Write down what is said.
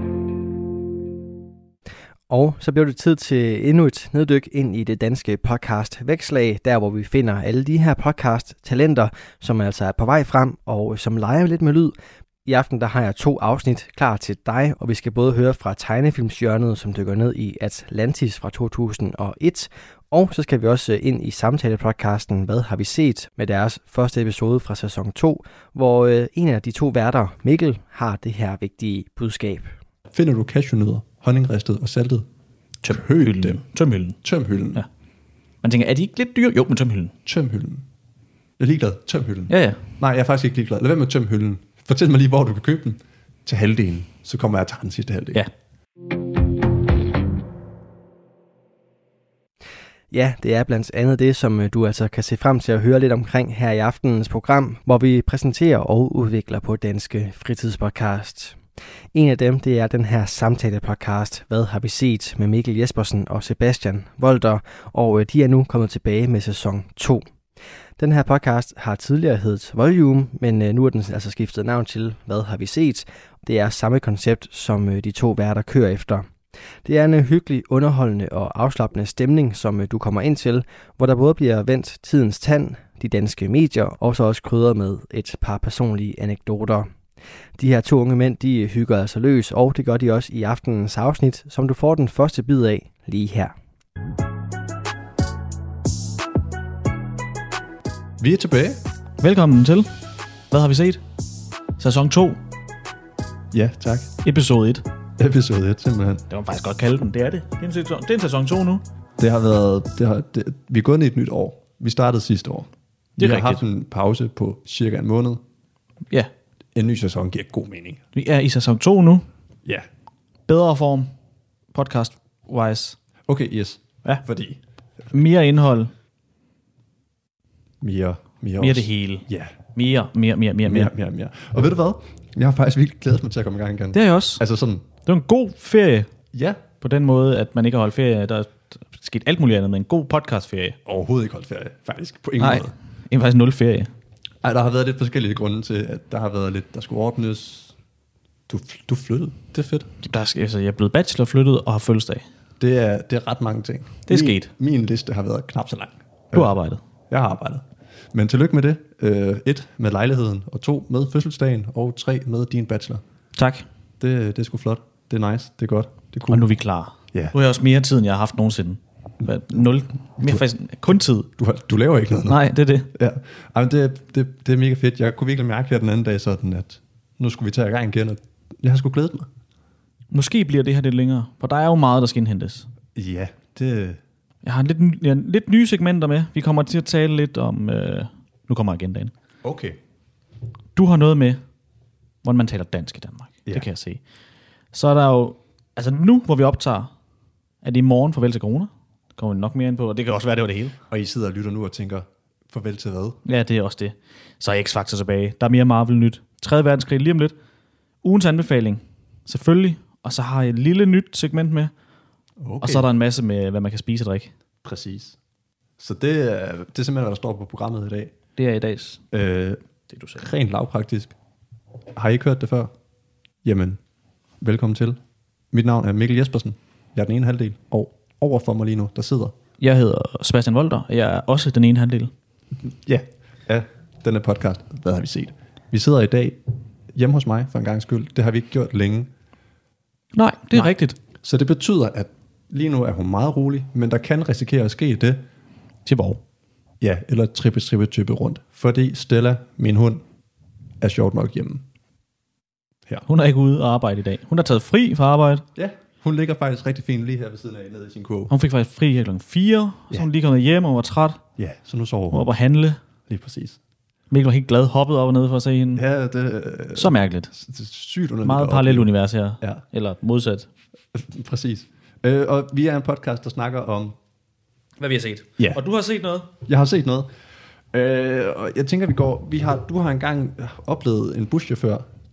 Og så blev det tid til endnu et neddyk ind i det danske podcast Vækslag, der hvor vi finder alle de her podcast talenter, som altså er på vej frem og som leger lidt med lyd. I aften der har jeg to afsnit klar til dig, og vi skal både høre fra tegnefilmsjørnet, som dykker ned i Atlantis fra 2001, og så skal vi også øh, ind i samtalepodcasten Hvad har vi set med deres første episode fra sæson 2, hvor øh, en af de to værter, Mikkel, har det her vigtige budskab. Finder du cashewnødder, honningristet og saltet, Tøm Høg hylden. dem. Tøm hylden. tøm hylden. Ja. Ja. Man tænker, er de ikke lidt dyre? Jo, men tøm hylden. Tøm hylden. Jeg er ligeglad. Tøm hylden. Ja, ja. Nej, jeg er faktisk ikke ligeglad. Lad være med at tømme hylden. Fortæl mig lige, hvor du kan købe den. Til halvdelen. Så kommer jeg og tager den sidste halvdel. Ja. Ja, det er blandt andet det, som øh, du altså kan se frem til at høre lidt omkring her i aftenens program, hvor vi præsenterer og udvikler på Danske Fritidspodcast. En af dem, det er den her samtalepodcast, Hvad har vi set? med Mikkel Jespersen og Sebastian Volter, og øh, de er nu kommet tilbage med sæson 2. Den her podcast har tidligere heddet Volume, men øh, nu er den altså skiftet navn til Hvad har vi set? Det er samme koncept, som øh, de to værter kører efter. Det er en øh, hyggelig, underholdende og afslappende stemning, som øh, du kommer ind til, hvor der både bliver vendt tidens tand, de danske medier, og så også krydret med et par personlige anekdoter. De her to unge mænd, de øh, hygger altså løs, og det gør de også i aftenens afsnit, som du får den første bid af lige her. Vi er tilbage. Velkommen til. Hvad har vi set? Sæson 2, Ja, tak. episode 1. Episode 1, simpelthen. Det må man faktisk godt kalde den. Det er det. Det er en sæson, det er en sæson 2 nu. Det har været... Det har, det, vi er gået ind i et nyt år. Vi startede sidste år. vi er har rigtigt. haft en pause på cirka en måned. Ja. En ny sæson giver god mening. Vi er i sæson 2 nu. Ja. Bedre form. Podcast-wise. Okay, yes. Ja. Fordi... Mere indhold. Mere, mere, Mere os. det hele. Ja, Mere, mere, mere, mere, mere. mere, mere, mere. Og ved du hvad? Jeg har faktisk virkelig glædet mig til at komme i gang igen. Det er jeg også. Altså sådan, Det var en god ferie. ja, På den måde, at man ikke har holdt ferie. Der er sket alt muligt andet, men en god podcastferie. overhovedet ikke holdt ferie, faktisk, på ingen Nej, måde. det er faktisk nul ferie. Ej, der har været lidt forskellige grunde til, at der har været lidt, der skulle ordnes. Du, du flyttede. Det er fedt. Der er, altså, jeg er blevet bachelor, flyttet og har fødselsdag. Det er, det er ret mange ting. Det er min, sket. Min liste har været knap så lang. Du har arbejdet. Jeg har arbejdet. Men tillykke med det. Øh, et, med lejligheden, og to, med fødselsdagen, og tre, med din bachelor. Tak. Det, det er sgu flot. Det er nice. Det er godt. Det er Og cool. nu er vi klar. Ja. Nu er jeg også mere tid, end jeg har haft nogensinde. Hvad, Nul. Mere faktisk, kun tid. Du, har- du laver ikke noget nu. Nej, det er det. Ja. Ej, men det, det, det er mega fedt. Jeg kunne virkelig mærke her den anden dag sådan, at nu skulle vi tage i gang igen, og jeg har sgu glædet mig. Måske bliver det her lidt længere, for der er jo meget, der skal indhentes. Ja, det... Jeg har lidt, jeg har lidt nye segmenter med. Vi kommer til at tale lidt om... Øh, nu kommer agendaen. Okay. Du har noget med, hvordan man taler dansk i Danmark. Ja. Det kan jeg se. Så er der jo... Altså nu, hvor vi optager, er det i morgen farvel til corona. Det kommer vi nok mere ind på, og det kan også være, det var det hele. Og I sidder og lytter nu og tænker, farvel til hvad? Ja, det er også det. Så er X-Factor tilbage. Der er mere Marvel-nyt. 3. verdenskrig lige om lidt. Ugens anbefaling, selvfølgelig. Og så har jeg et lille nyt segment med. Okay. Okay. Og så er der en masse med, hvad man kan spise og drikke. Præcis. Så det, er- det er simpelthen, hvad der står på programmet i dag. Det er i dags, Øh, det du sagde. rent lavpraktisk. Har I ikke hørt det før? Jamen, velkommen til. Mit navn er Mikkel Jespersen. Jeg er den ene halvdel, og overfor mig lige nu, der sidder... Jeg hedder Sebastian Volter, og jeg er også den ene halvdel. Ja. Ja, denne podcast. Hvad har vi set? Vi sidder i dag hjemme hos mig for en gang skyld. Det har vi ikke gjort længe. Nej, det er Nej. rigtigt. Så det betyder, at lige nu er hun meget rolig, men der kan risikere at ske det, Til hvor? Ja, eller trippe, trippe, trippe rundt. Fordi Stella, min hund, er sjovt nok hjemme. Hun er ikke ude og arbejde i dag. Hun har taget fri fra arbejde. Ja, hun ligger faktisk rigtig fint lige her ved siden af, nede i sin kurve. Hun fik faktisk fri her klokken 4, så Ja. hun er lige kommet hjem og var træt. Ja, så nu sover Hun var hun. oppe at handle. Lige præcis. Mikkel var helt glad, hoppede op og ned for at se hende. Ja. Ja, det, øh, Så mærkeligt. det er sygt underligt. Meget at parallelt univers her. Ja. Eller modsat. opleve. Præcis. Øh, og vi er en podcast, der snakker om... Hvad vi har set. Ja. Og du har set noget? Jeg har set noget. Øh, og jeg tænker, vi går... Vi har, du har engang oplevet en buschauffør,